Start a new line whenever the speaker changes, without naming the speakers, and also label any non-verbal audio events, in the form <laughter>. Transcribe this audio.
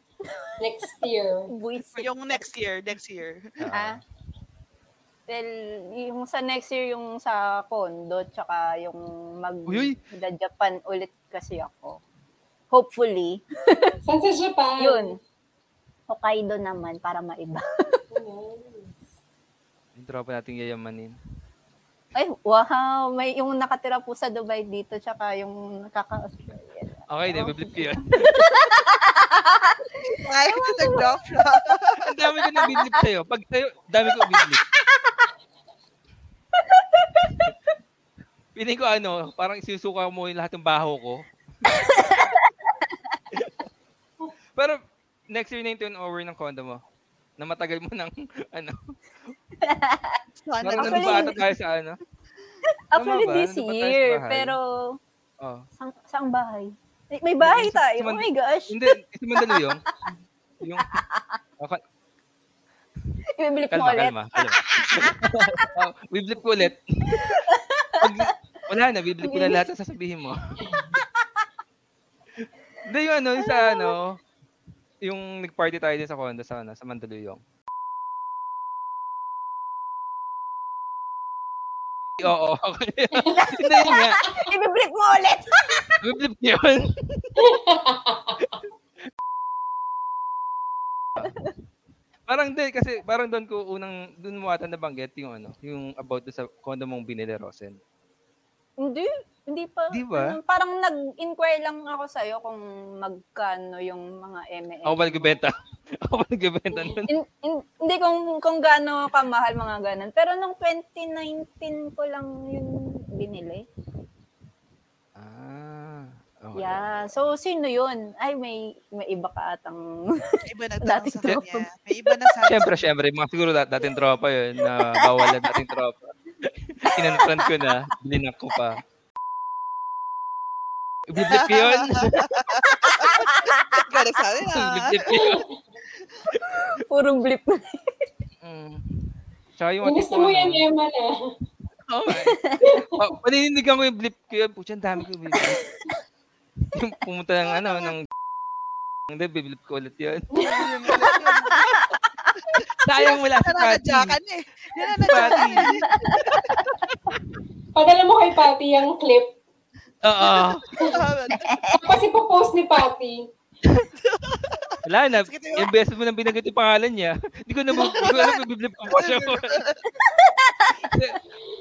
Next year.
Buisit.
Yung next year, next year.
Ah.
Ah. Well, yung sa next year, yung sa condo, tsaka yung
Uy, uy.
mag-Japan ulit kasi ako. Hopefully.
San sa Japan?
Yun. Hokkaido naman, para maiba. <laughs>
Yung tropa nating yayamanin.
Ay, wow! May yung nakatira po sa Dubai dito, tsaka yung nakaka
Okay, oh. biblip ko yun.
Ay, nag-drop siya.
<laughs> Ang dami ko na bidlip sa'yo. Pag sa'yo, dami ko bidlip. Piling ko ano, parang isusuka mo yung lahat ng baho ko. <laughs> Pero next year na yung turnover ng condo mo. Na matagal mo ng ano.
Sana
Parang
ganun
ano
Actually,
ba
ba?
ata tayo sa ano?
Actually,
ba?
this
Ano ba tayo sa
year.
bahay?
Pero,
Oh.
sang, saang bahay? May, may bahay
Yung sa-
tayo.
sa
Oh
Mand-
my gosh.
Hindi, si Mandaluyong. yung okay,
Ibibilip mo
kalma,
ulit.
kalma, kalma.
<laughs>
oh, biblip ko ulit. Pag, wala na, biblip ko na lahat ang sasabihin mo. <laughs> Hindi yung ano, yung sa ano, yung nag-party tayo din sa condo sa, ano, sa
<laughs>
Mandaluyong. Oo, <laughs> okay. Hindi yun
<laughs>
nga.
Ibibilip mo ulit. <laughs>
Biblip ko yun. <laughs> parang di, kasi parang doon ko unang, doon mo ata nabanggit yung ano, yung about doon sa condo mong binili, Rosen.
Hindi. Hindi pa.
Di ba?
Ano, parang nag-inquire lang ako sa'yo kung magkano yung mga ML.
Ako ba nagbenta? <laughs> Ako ba nagbenta nun?
In- in- hindi kung kung gaano kamahal mga ganun. Pero nung 2019 ko lang yun binili.
Ah. Okay.
Yeah. So, sino yun? Ay, may, may iba ka atang... <laughs>
May iba nagtanong
Dati
sa
tropa.
kanya. May iba na sa
Siyempre, siyempre. Mga siguro dat- dating tropa yun na bawalan dating tropa. <laughs> Kinonfront ko na. Bininak ko pa. Biblip ko yun. <laughs>
Ikaw nagsabi na.
Biblip ko yun.
Puro blip.
Mm. Tsaka yung
Kung
ate
gusto
ko,
mo
ano,
yan, Emma na.
Oh, oh, paninindigan ko yung blip ko yun. Pucha, ang dami ko yung blip. yung pumunta ng ano, ng <laughs> hindi, biblip ko ulit yun. Sayang wala sa party.
Nananadyakan eh.
<laughs>
Nananadyakan eh.
Padala mo kay Patty yung clip.
Oo.
Tapos ipopost ni Patty.
Wala na.
Sige, tayo.
Yung beses mo nang binagot yung pangalan niya, hindi ko na bu- hindi ko alam kung biblip ko pa siya.